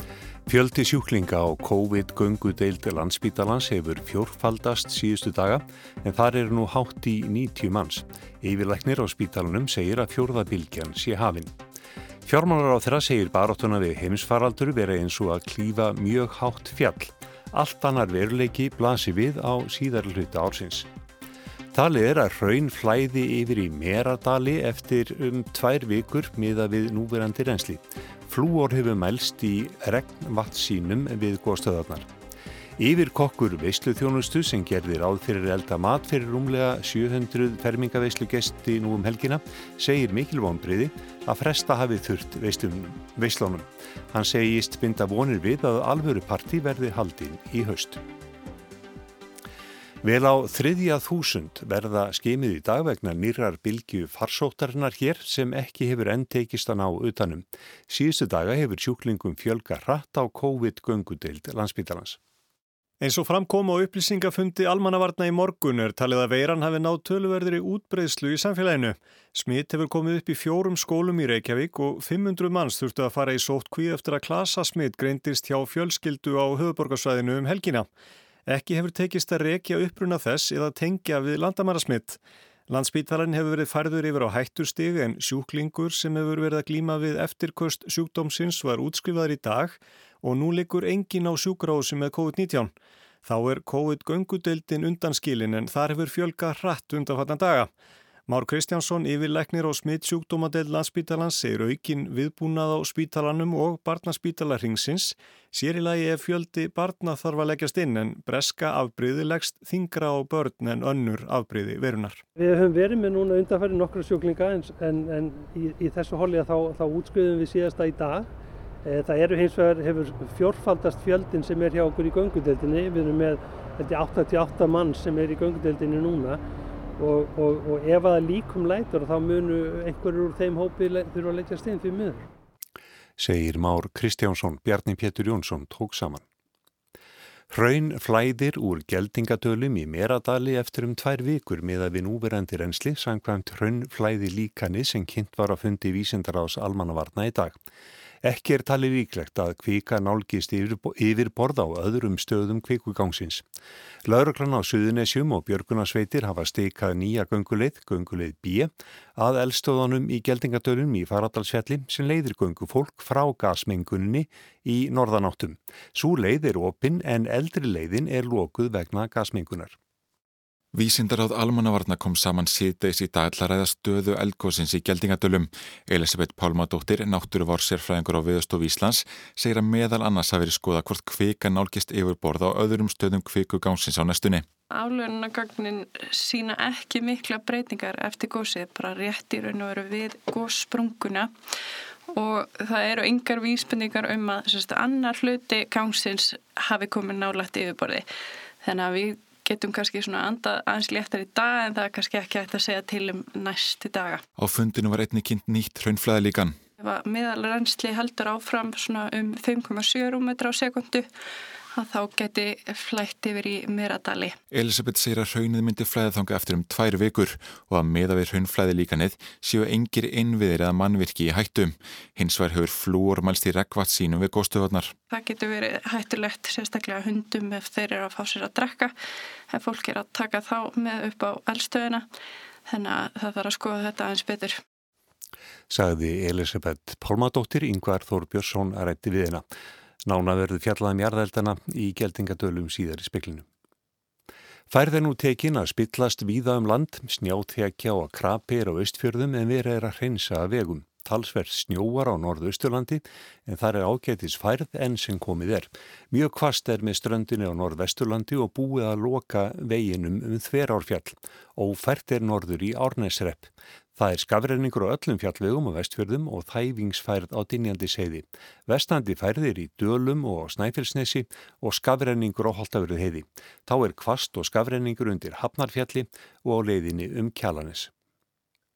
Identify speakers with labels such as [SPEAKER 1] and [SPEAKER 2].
[SPEAKER 1] Fjöldi sjúklinga á COVID-göngu-deild landsbítalans hefur fjórfaldast síðustu daga en þar eru nú hátt í 90 manns. Yfirleiknir á spítalunum segir að fjórðabilgjan sé hafinn. Fjármálar á þeirra segir baróttuna við heimsfaraldur verið eins og að klífa mjög hátt fjall. Allt annar veruleiki blasi við á síðar hluta ársins. Talið er að raun flæði yfir í Meradali eftir um tvær vikur miða við núverandi reynsli. Flúor hefur mælst í regnvattsínum við góðstöðarnar. Yfir kokkur veisluþjónustu sem gerðir áð fyrir elda mat fyrir rúmlega 700 fermingaveislu gesti nú um helgina segir Mikil Vonbriði að fresta hafið þurft veislunum. Hann segist binda vonir við að alvöru parti verði haldinn í haust. Vel á þriðja þúsund verða skemið í dag vegna nýrar bylgju farsóttarinnar hér sem ekki hefur enn tekist að ná utanum. Síðustu daga hefur sjúklingum fjölga hratt á COVID-göngudeild landsbítalans.
[SPEAKER 2] Eins og framkom á upplýsingafundi almannavarna í morgun er talið að veiran hafi nátt töluverðri útbreyðslu í samfélaginu. Smitt hefur komið upp í fjórum skólum í Reykjavík og 500 manns þurftu að fara í sótt kví eftir að klasa smitt greindist hjá fjölskyldu á höfuborgarsvæðinu um helgina. Ekki hefur tekist að rekja uppruna þess eða tengja við landamarasmitt. Landspítalarinn hefur verið færður yfir á hættustig en sjúklingur sem hefur verið að glíma við eftirköst sjúkdómsins var útskrifaður í dag og nú likur engin á sjúkrási með COVID-19. Þá er COVID-göngudeldin undanskilin en þar hefur fjölga hratt undanfattan daga. Már Kristjánsson, yfirleiknir á smittsjúkdómadel landsbítalans segir aukin viðbúnað á spítalanum og barnaspítalarhingsins sér í lagi ef fjöldi barna þarf að leggjast inn en breska afbríði leggst þingra á börn en önnur afbríði verunar.
[SPEAKER 3] Við höfum verið með núna undanfæri nokkru sjúklinga en, en, en í, í þessu holli að þá, þá útskriðum við síðasta í dag. Eh, það eru hins vegar hefur fjórfaldast fjöldin sem er hjá okkur í göngudeldinni. Við erum með 88 mann sem er í göngudeldinni núna og, og, og ef að líkum lætur þá munu einhverjur úr þeim hópi þurfa að leggja stein fyrir miður.
[SPEAKER 1] Segir Már Kristjánsson, Bjarni Pétur Jónsson tók saman. Hraun flæðir úr geldingadölum í Meradali eftir um tvær vikur með að við núverandi reynsli sangkvæmt hraun flæði líkani sem kynnt var að fundi vísindar ás almannavarna í dag. Ekki er talið líklegt að kvika nálgist yfir, borð á öðrum stöðum kvikugangsins. Lauruglan á Suðunesjum og Björgunarsveitir hafa steikað nýja gönguleið, gönguleið B, að eldstöðanum í geldingadölum í Faradalsfjalli sem leiðir göngu fólk frá gasmenguninni í norðanáttum. Sú leið er opinn en eldri leiðin er lokuð vegna gasmengunar.
[SPEAKER 4] Vísindaráð almannavarna kom saman síðdeis í dag til að ræða stöðu eldgóðsins í geldingadölum. Elisabeth Pálmadóttir, náttúruvár sérfræðingur á Viðastof Íslands, segir að meðal annars hafi verið skoða hvort kvika nálgist yfirborða á öðrum stöðum kvikugánsins á næstunni.
[SPEAKER 5] Álunagagnin sína ekki mikla breytingar eftir gósið, bara rétt í raun og veru við góssprunguna og það eru yngar vísbendingar um að sérst, annar hluti gánsins hafi komið nálægt yfirborði. Þannig að við getum kannski svona andað aðeins léttar í dag en það er kannski ekki hægt að segja til um næsti daga.
[SPEAKER 4] Á fundinu var einni kynnt nýtt hraunflæði líkan.
[SPEAKER 5] Meðal reynsli heldur áfram svona um 5,7 rúmetra á sekundu að þá geti flætt yfir í Miradali.
[SPEAKER 4] Elisabeth segir að raunnið myndi flæða þanga eftir um tvær vikur og að meða við raunflæði líkanið séu engir innviðir eða mannvirki í hættum. Hins vegar hefur flúor mælst í rekvatt sínum við góðstöðvarnar.
[SPEAKER 5] Það getur verið hættulegt sérstaklega hundum ef þeir eru að fá sér að drekka ef fólk er að taka þá með upp á eldstöðuna þannig að það þarf að skoða þetta aðeins betur.
[SPEAKER 1] Sagði Elisabeth Pálmadóttir, Yngvar Þór Björnsson að rætti við hennar. Nána verður fjallaðum jarðeldana í geldingadölum síðar í speklinu. Færð er nú tekin að spillast víða um land, snjáþekja og krapir á austfjörðum en verið er að hreinsa að vegum. Talsverð snjóar á norðausturlandi en þar er ágætis færð enn sem komið er. Mjög kvast er með ströndinni á norðvesturlandi og búið að loka veginum um þverárfjall. Ófært er norður í Árnæsrepp. Það er skafrenningur á öllum fjallvegum og vestfjörðum og þæfingsfærð á dinjandi seiði. Vestandi færðir í Dölum og Snæfellsnesi og skafrenningur á Holtavörðu heiði. Þá er kvast og skafrenningur undir Hafnarfjalli og á leiðinni um Kjalanis.